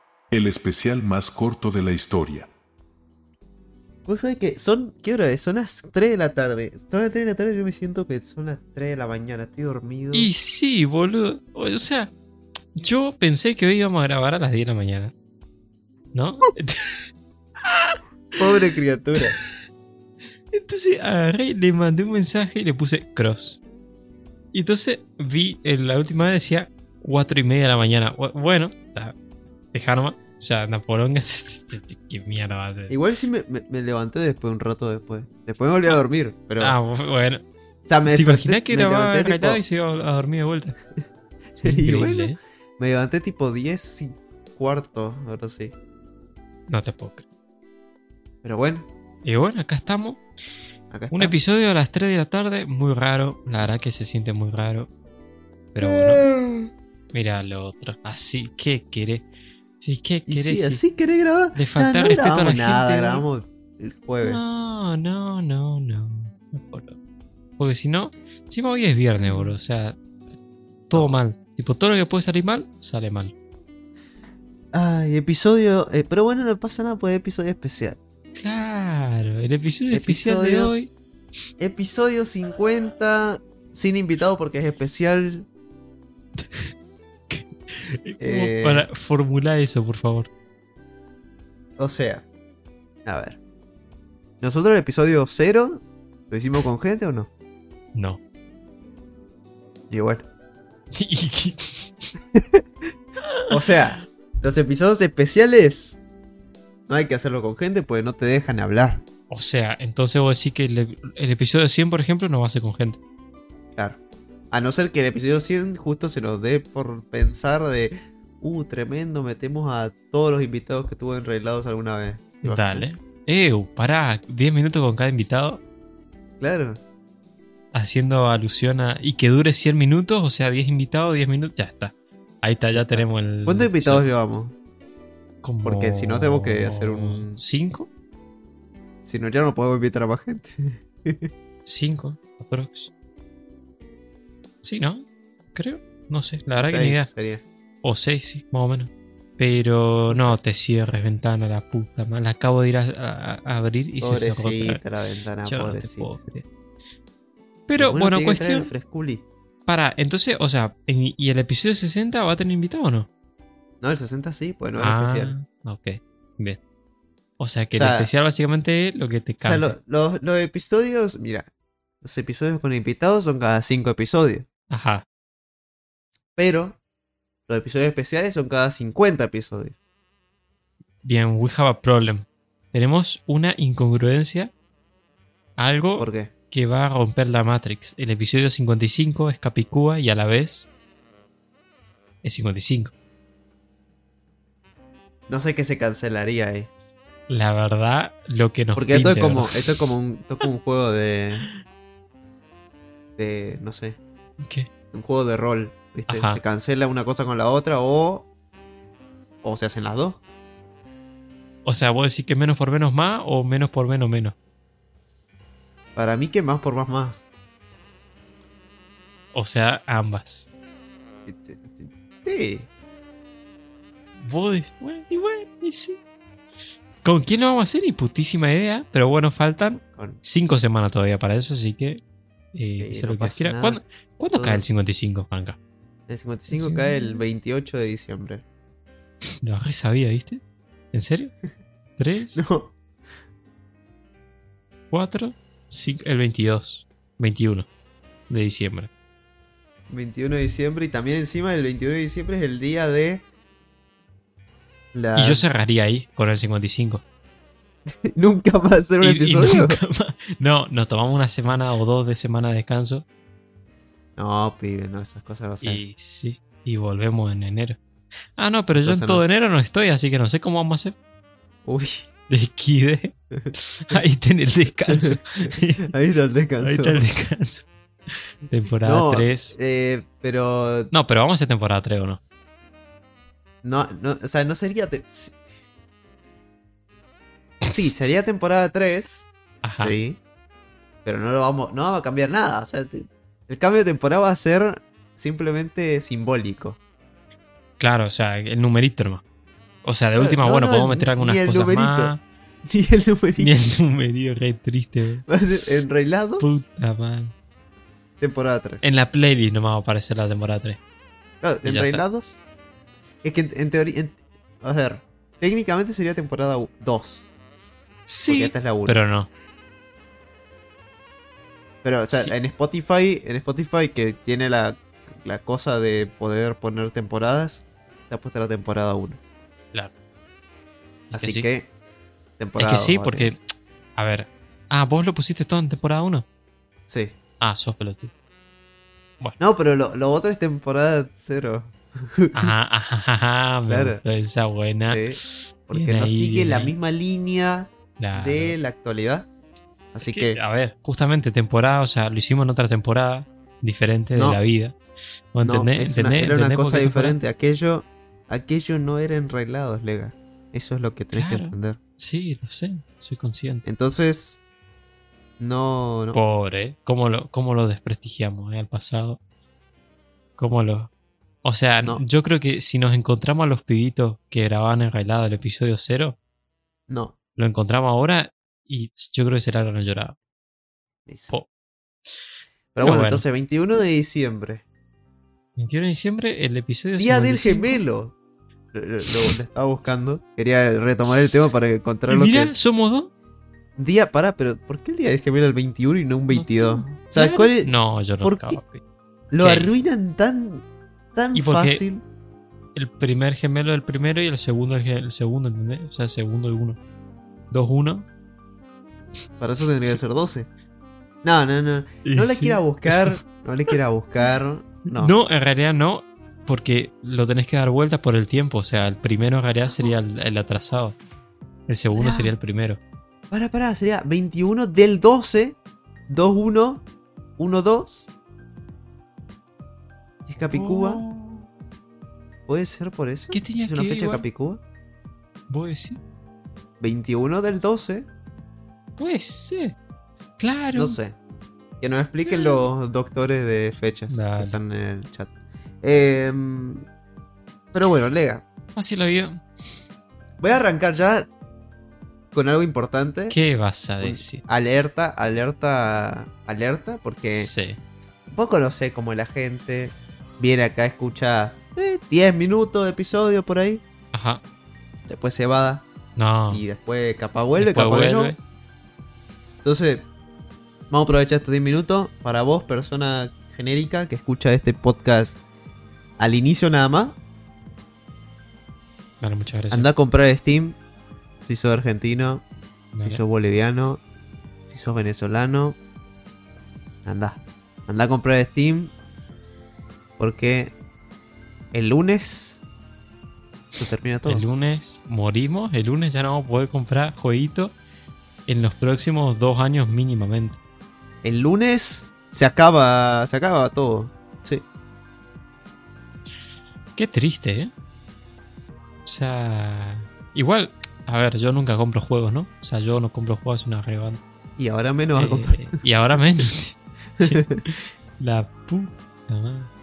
El especial más corto de la historia. Vos sabés que son, ¿qué hora es? Son las 3 de la tarde. Son las 3 de la tarde yo me siento que son las 3 de la mañana, estoy dormido. Y sí, boludo. O sea, yo pensé que hoy íbamos a grabar a las 10 de la mañana. ¿No? Pobre criatura. Entonces agarré, le mandé un mensaje y le puse cross. Y entonces vi, eh, la última vez decía 4 y media de la mañana. Bu- Bueno, está, deja nomás. O sea, Napoleón, qué mierda va a hacer. Igual sí me, me- me levanté después, un rato después. Después me volví a dormir, pero... Ah, bueno. o sea, me ¿Te desperté- imaginas que me grababa levanté, reloj y tipo, se iba a dormir de vuelta? Y Increíble, bueno. ¿eh? me levanté tipo 10 y cuarto, ahora sí. No te puedo creer. Pero bueno, Y bueno, acá estamos. acá Un está. episodio a las 3 de la tarde, muy raro. La verdad que se siente muy raro. Pero bueno, Eh, mira lo otro. Así que querés. Sí, que y querés. sí, sí. así querés grabar. Le falta Ah, no respeto a la grabamos nada, gente, ¿no? grabamos el jueves. No, no, no, no. No, boludo. Porque si no, encima hoy es viernes, boludo. O sea, todo mal. Tipo, todo lo que puede salir mal, sale mal. Ay, episodio... eh, pero bueno, no pasa nada, pues episodio especial. Claro, el episodio, especial de Episodio- hoy. Episodio 50, sin invitado porque es especial. ¿Cómo Eh. Para formular eso, por favor. O sea, a ver. ¿Nosotros el episodio 0 lo hicimos con gente o no? No. Y bueno. O sea, los episodios especiales no hay que hacerlo con gente porque no te dejan hablar. o sea, entonces vos decís que el, el episodio 100, por ejemplo, no va a ser con gente. Claro. A no ser que el episodio 100 justo se nos dé por pensar de. Uh, tremendo, metemos a todos los invitados que tuvo enreglados alguna vez. Dale. Ew, pará, 10 minutos con cada invitado, Claro. haciendo alusión a. Y que dure 100 minutos, o sea, 10 invitados, 10 minutos, ya está. Ahí está, ya tenemos el. ¿Cuántos invitados sí, llevamos? como Porque si no tenemos que hacer un- ¿Cinco? Si no, ya no podemos invitar a más gente. ¿Cinco? Aprox. Sí, ¿no? Creo. No sé, la verdad que ni Seis idea. sería. O seis, sí, más o menos. Pero no te cierres ventana, la puta madre. La acabo de ir a, a- a abrir y se cerró. otra vez. Pobrecita la ventana, Yo no te pobrecita. puedo creer. Pero Bueno, bueno, tiene que entrar el cuestión. fresculi. Para, entonces, o sea, en- ¿y el episodio 60 va a tener invitado o no? No, el 60 sí, pues no es especial. ah, ok. Bien. O sea O que sea, el especial básicamente es lo que te O sea, cambia. lo- los, los episodios, mira, los episodios con invitados son cada 5 episodios, Ajá. pero los episodios especiales son cada 50 episodios. Bien, we have a problem. Tenemos una incongruencia. Algo ¿Por qué? que va a romper la Matrix. El episodio 55 es Capicúa y a la vez es 55. No sé qué se cancelaría ahí. La verdad, lo que nos Porque esto es pinte, como, bro. esto es como un, esto es como un juego de. de. no sé. ¿Qué? Un juego de rol. ¿Viste? Ajá. Se cancela una cosa con la otra o. O se hacen las dos. O sea, ¿vos decís que menos por menos más o menos por menos menos? Para mí que más por más más. O sea, ambas. Este, Sí. Vos decís, bueno, y bueno, y sí. ¿Con quién lo vamos a hacer? Ni putísima idea. Pero bueno, faltan Con 5 semanas todavía para eso, así que. Eh, Sí, se no lo que pasa quiera. nada. ¿Cuándo, cuándo Todo- cae el 55, Franca? el 55 cae el 28 de diciembre. Lo re sabía, ¿viste? ¿En serio? ¿Tres? No. 4, 5, el 22, 21 de diciembre. 21 de diciembre y también encima el 21 de diciembre es el día de... La... Y yo cerraría ahí con el 55. Nunca va a hacer un Y- y episodio. nunca más- No, nos tomamos una semana o dos de semana de descanso No, pibe, no, esas cosas no se hacen. y sí, y volvemos en enero. Ah, no, pero yo en Entonces todo no. enero no estoy, así que no sé cómo vamos a hacer. Uy, Desquide. Ahí ten el descanso. ahí está el descanso. Ahí está el descanso. Temporada No, 3. eh, pero No, pero vamos a hacer temporada 3 o no. no, no, o sea, no sería... te- Sí, sería temporada 3. Ajá. Sí. Pero no lo vamos, no vamos a cambiar nada. O sea, te- el cambio de temporada va a ser simplemente simbólico. Claro, o sea, el numerito nomás. O sea, de Claro, última, no, bueno, no, podemos meter ni algunas el cosas numerito. más. Ni el numerito. Ni el numerito, re triste, wey. Va a ser Enrailados, Puta madre. temporada 3. En la playlist nomás va a aparecer la temporada 3. Claro, Y ya Enrailados. Es que en, en teoría. en- a ver, técnicamente sería temporada 2. Porque Sí, esta es la 1. Pero, pero no. o sea, sí. en Spotify, en Spotify que tiene la, la cosa de poder poner temporadas, te ha puesto la temporada 1. Es Así que, sí. Es temporada que sí, dos, porque. Matías. A ver. Ah, vos lo pusiste todo en temporada 1. Sí. Ah, sos pelotudo. No, pero lo, lo otro es temporada 0. Ajá, ajá, ajá, ajá, me Claro. gustó esa buena. Sí, porque Ah, Bien no ahí, sigue bien la ahí. misma línea Claro. ah, de la actualidad. Así que, A ver, justamente temporada, o sea, lo hicimos en otra temporada diferente No. de la vida. ¿Vos no, ¿Entendés? es una- ¿Entendés? era una ¿Entendés por cosa qué temporada? diferente. Aquello, aquello no era enreglados, Lega. Eso es lo que tenés que Claro. entender. Sí, lo sé, soy consciente. Entonces, no, no. Pobre, ¿eh? ¿Cómo lo, cómo lo desprestigiamos eh, al pasado? ¿Cómo lo.? O sea, No. yo creo que si nos encontramos a los pibitos que grababan enrailado el episodio 0, no. lo encontramos ahora y yo creo que se la habrán llorado. dice. Po- Pero Pero bueno, bueno. entonces 21 de diciembre. 21 de diciembre, el episodio Día del 55. gemelo. Lo, lo- lo- lo estaba buscando. Quería retomar el tema para encontrar Y lo mira, que. somos dos. Día, pará, pero ¿por qué el día del gemelo el 21 y no un 22? ¿Sabes Claro. cuál es? No, yo no ¿Por acabo. Lo ¿Qué? arruinan tan, tan ¿Y por qué? fácil. El primer gemelo del primero y el segundo el, ge- el segundo, ¿entendés? O sea, segundo y uno. Dos, uno. Para eso tendría que ser 12. No, no, no. Y No le sí. quiera buscar. No le quiera buscar. No. No. en realidad no, porque lo tenés que dar vueltas por el tiempo. O sea, el primero en realidad sería el, el atrasado. El segundo Claro. sería el primero. Para, para. Sería 21 del 12. 2-1. 1-2. ¿Y es Capicúa? ¿Puede ser por eso? Oh. ¿Qué tenía ¿Es una que fecha de igual? Capicúa? ¿Vos decís? 21 del 12. Puede ser. Claro. No sé. Que nos expliquen los doctores de fechas que Dale. están en el chat. Em, pero bueno, Lega. Así la vida. Voy a arrancar ya con algo importante. ¿Qué vas a Un- decir? Alerta, alerta, alerta, porque Sí. vos conocés como la gente viene acá, escucha eh, 10 minutos de episodio por ahí, Ajá. después se va No. y después capaz vuelve, Ah. Después capaz que vuelve. no. Entonces, vamos a aprovechar estos 10 minutos para vos, persona genérica que escucha este podcast al inicio nada más, Dale, muchas gracias. anda a comprar Steam, si sos argentino, Dale. Si sos boliviano, si sos venezolano, anda. Anda a comprar Steam. Porque el lunes se termina todo. El lunes morimos, el lunes ya no vamos a poder comprar jueguito en los próximos dos años mínimamente. El lunes se acaba. Se acaba todo. Sí. Qué triste, ¿eh? O sea, igual, a ver, yo nunca compro juegos, ¿no? O sea, yo no compro juegos, es una reban. Y ahora menos vas a Eh, comprar. y ahora menos. Che, La puta madre.